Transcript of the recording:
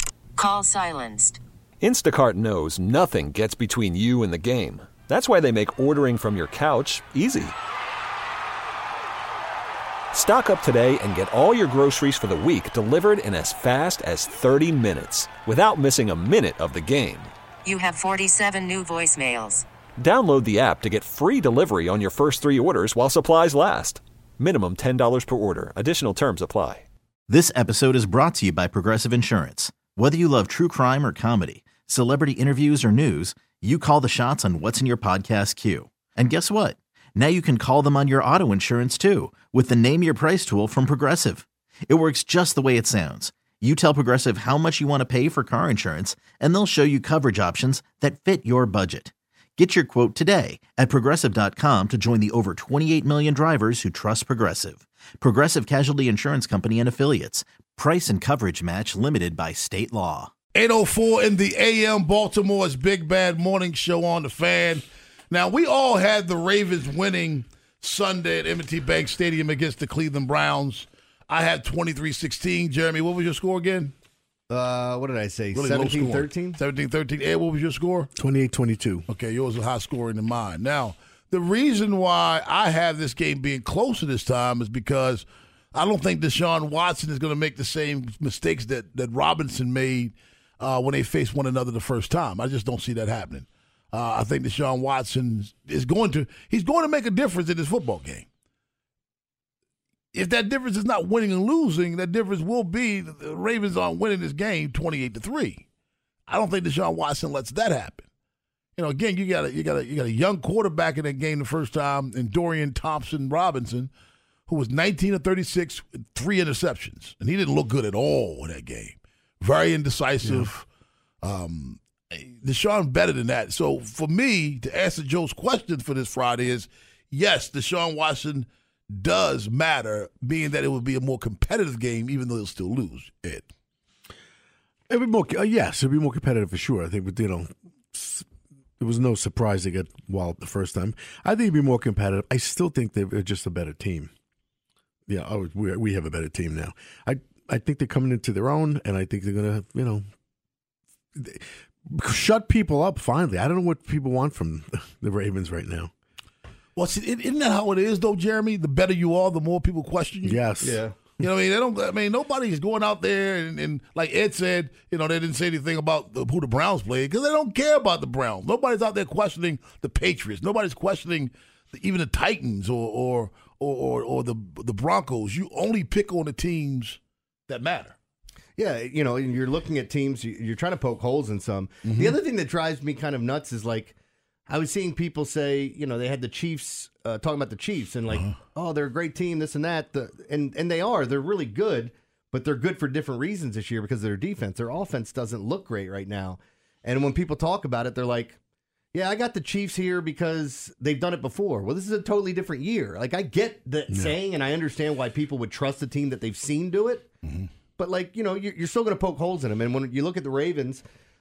Call silenced. Instacart knows nothing gets between you and the game. That's why they make ordering from your couch easy. Stock up today and get all your groceries for the week delivered in as fast as 30 minutes without missing a minute of the game. You have 47 new voicemails. Download the app to get free delivery on your first three orders while supplies last. Minimum $10 per order. Additional terms apply. This episode is brought to you by Progressive Insurance. Whether you love true crime or comedy, celebrity interviews or news, you call the shots on what's in your podcast queue. And guess what? Now you can call them on your auto insurance too with the Name Your Price tool from Progressive. It works just the way it sounds. You tell Progressive how much you want to pay for car insurance, and they'll show you coverage options that fit your budget. Get your quote today at progressive.com to join the over 28 million drivers who trust Progressive. Progressive Casualty Insurance Company and Affiliates. Price and coverage match limited by state law. 804 in the AM Baltimore's Big Bad Morning Show on the fan. Now, we all had the Ravens winning Sunday at M&T Bank Stadium against the Cleveland Browns. I had 23-16. Jeremy, what was your score again? Uh, what did I say? Really low 17 scoring. 13? 17-13. Ed, what was your score? 28-22. Okay, yours was high scoring than mine. Now, the reason why I have this game being closer this time is because I don't think Deshaun Watson is going to make the same mistakes that, that Robinson made uh, when they faced one another the first time. I just don't see that happening. Uh, I think Deshaun Watson is going to he's going to make a difference in this football game. If that difference is not winning and losing, that difference will be the Ravens aren't winning this game twenty eight to three. I don't think Deshaun Watson lets that happen. You know, again, you got a you got a you got a young quarterback in that game the first time, and Dorian Thompson Robinson, who was 19 of 36, with three interceptions, and he didn't look good at all in that game. Very indecisive. Um, Deshaun better than that. So for me to answer Joe's question for this Friday is yes, Deshaun Watson does matter, being that it would be a more competitive game, even though he'll still lose. it. It'd be more, uh, yes, it'd be more competitive for sure. I think, but you know, it was no surprise they got walloped the first time. I think it'd be more competitive. I still think they're just a better team. Yeah, oh, we we have a better team now. I I think they're coming into their own, and I think they're gonna, you know, they- shut people up. Finally, I don't know what people want from the Ravens right now. Well, see, isn't that how it is, though, Jeremy? The better you are, the more people question you. Yes. Yeah. You know, what I mean, they don't. I mean, nobody's going out there and, and like Ed said, you know, they didn't say anything about the, who the Browns played because they don't care about the Browns. Nobody's out there questioning the Patriots. Nobody's questioning the, even the Titans or or, or or or the the Broncos. You only pick on the teams that matter. Yeah, you know, and you're looking at teams, you- you're trying to poke holes in some. Mm-hmm. The other thing that drives me kind of nuts is like, I was seeing people say, you know, they had the Chiefs uh, talking about the Chiefs and like, Uh-huh. oh, they're a great team, this and that, the, and and they are, they're really good, but they're good for different reasons this year because of their defense. Their offense doesn't look great right now, and when people talk about it, they're like. Yeah, I got the Chiefs here because they've done it before. Well, this is a totally different year. Like I get the saying, and I understand why people would trust a team that they've seen do it. But like you know, you're, you're still going to poke holes in them. And when you look at the Ravens,